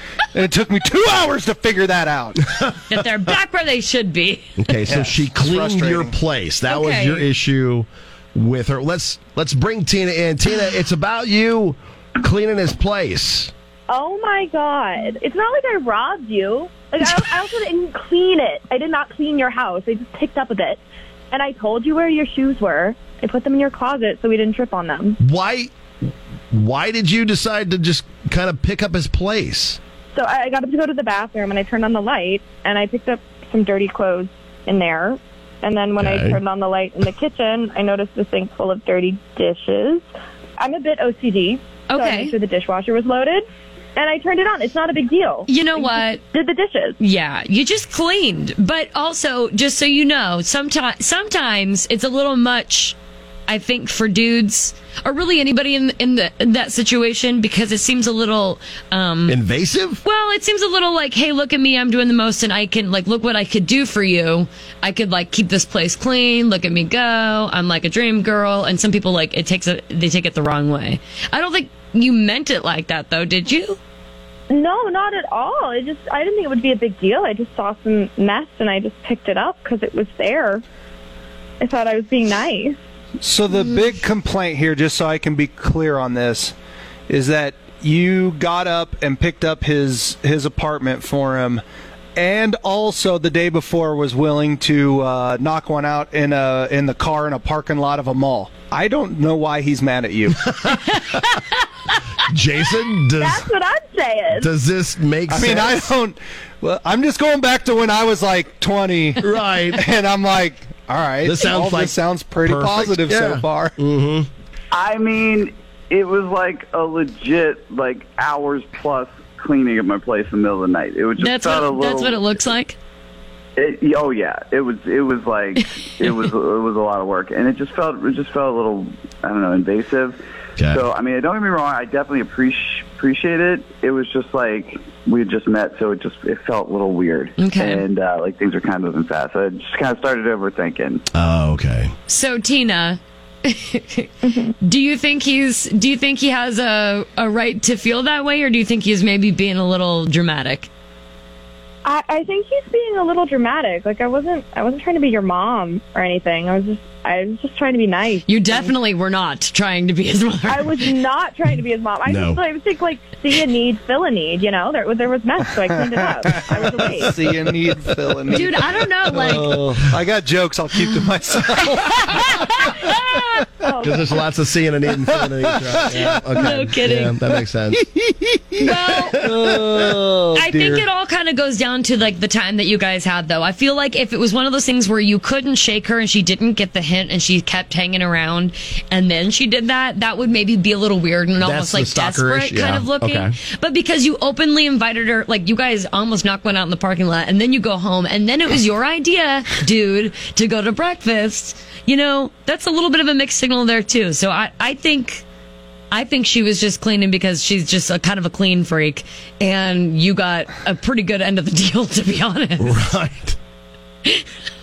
And it took me two hours to figure that out. that they're back where they should be. okay, so Yeah, she it's cleaned your frustrating. place. That was Okay. your issue with her. Let's let's bring Tina in. Tina, it's about you cleaning his place. Oh my god! It's not like I robbed you. Like I, I also didn't clean it. I did not clean your house. I just picked up a bit, and I told you where your shoes were. I put them in your closet so we didn't trip on them. Why? Why did you decide to just kind of pick up his place? So I, I got up to go to the bathroom, and I turned on the light, and I picked up some dirty clothes in there. And then when Okay. I turned on the light in the kitchen, I noticed the sink full of dirty dishes. I'm a bit OCD, so I Okay. made sure the dishwasher was loaded, and I turned it on. It's not a big deal. You know what? Did the dishes. Yeah, you just cleaned. But also, just so you know, sometimes sometimes it's a little much. I think for dudes, or really anybody in in, the, in that situation, because it seems a little. Um, Invasive? well, it seems a little like, hey, look at me, I'm doing the most, and I can like look what I could do for you. I could like keep this place clean. Look at me go. I'm like a dream girl. And some people like it takes it they take it the wrong way. I don't think you meant it like that though, did you? No, not at all. I just I didn't think it would be a big deal. I just saw some mess and I just picked it up because it was there. I thought I was being nice. So the Mm. big complaint here, just so I can be clear on this, is that you got up and picked up his his apartment for him, and also the day before was willing to uh, knock one out in a in the car in a parking lot of a mall. I don't know why he's mad at you. Jason, does That's what I'm saying. does this make I sense? mean, I don't. Well, I'm just going back to when I was like 20, right. and I'm like, all right, This sounds all like this sounds pretty perfect. positive Yeah. so far. I mean, it was like a legit, like, hours plus cleaning of my place in the middle of the night. It was just That's felt a what little, that's what it looks like. It, oh yeah, it was it was like it was it was a lot of work, and it just felt it just felt a little I don't know invasive. Okay. So I mean, don't get me wrong, I definitely appreciate appreciate it. It was just like we had just met, so it just it felt a little weird. Okay. And uh, like things were kind of moving fast. I just kind of started overthinking. Oh, okay. So Tina, do you think he's do you think he has a, a right to feel that way or do you think he's maybe being a little dramatic? I, I think he's being a little dramatic. Like I wasn't I wasn't trying to be your mom or anything. I was just I was just trying to be nice. You definitely were not trying to be his mother. I was not trying to be his mom. I No. just I would think like see a need, fill a need. You know, there was there was mess, so I cleaned it up. I was late. See you need filling. Dude, I don't know. Like, I got jokes. I'll keep to myself. Because there's lots of seeing and eating, feeling and eating. Right? Yeah, okay. No kidding. Yeah, that makes sense. well, oh, I think it all kind of goes down to like the time that you guys had, though. I feel like if it was one of those things where you couldn't shake her and she didn't get the hint and she kept hanging around, and then she did that, that would maybe be a little weird and almost the like stalker-ish, desperate kind yeah, of looking. okay. But because you openly invited her, like you guys almost knocked one out in the parking lot, and then you go home, and then it was your idea, dude, to go to breakfast. You know, that's a little bit of a mixed signal there too. So I, I think, I think she was just cleaning because she's just a kind of a clean freak, and you got a pretty good end of the deal, to be honest. Right.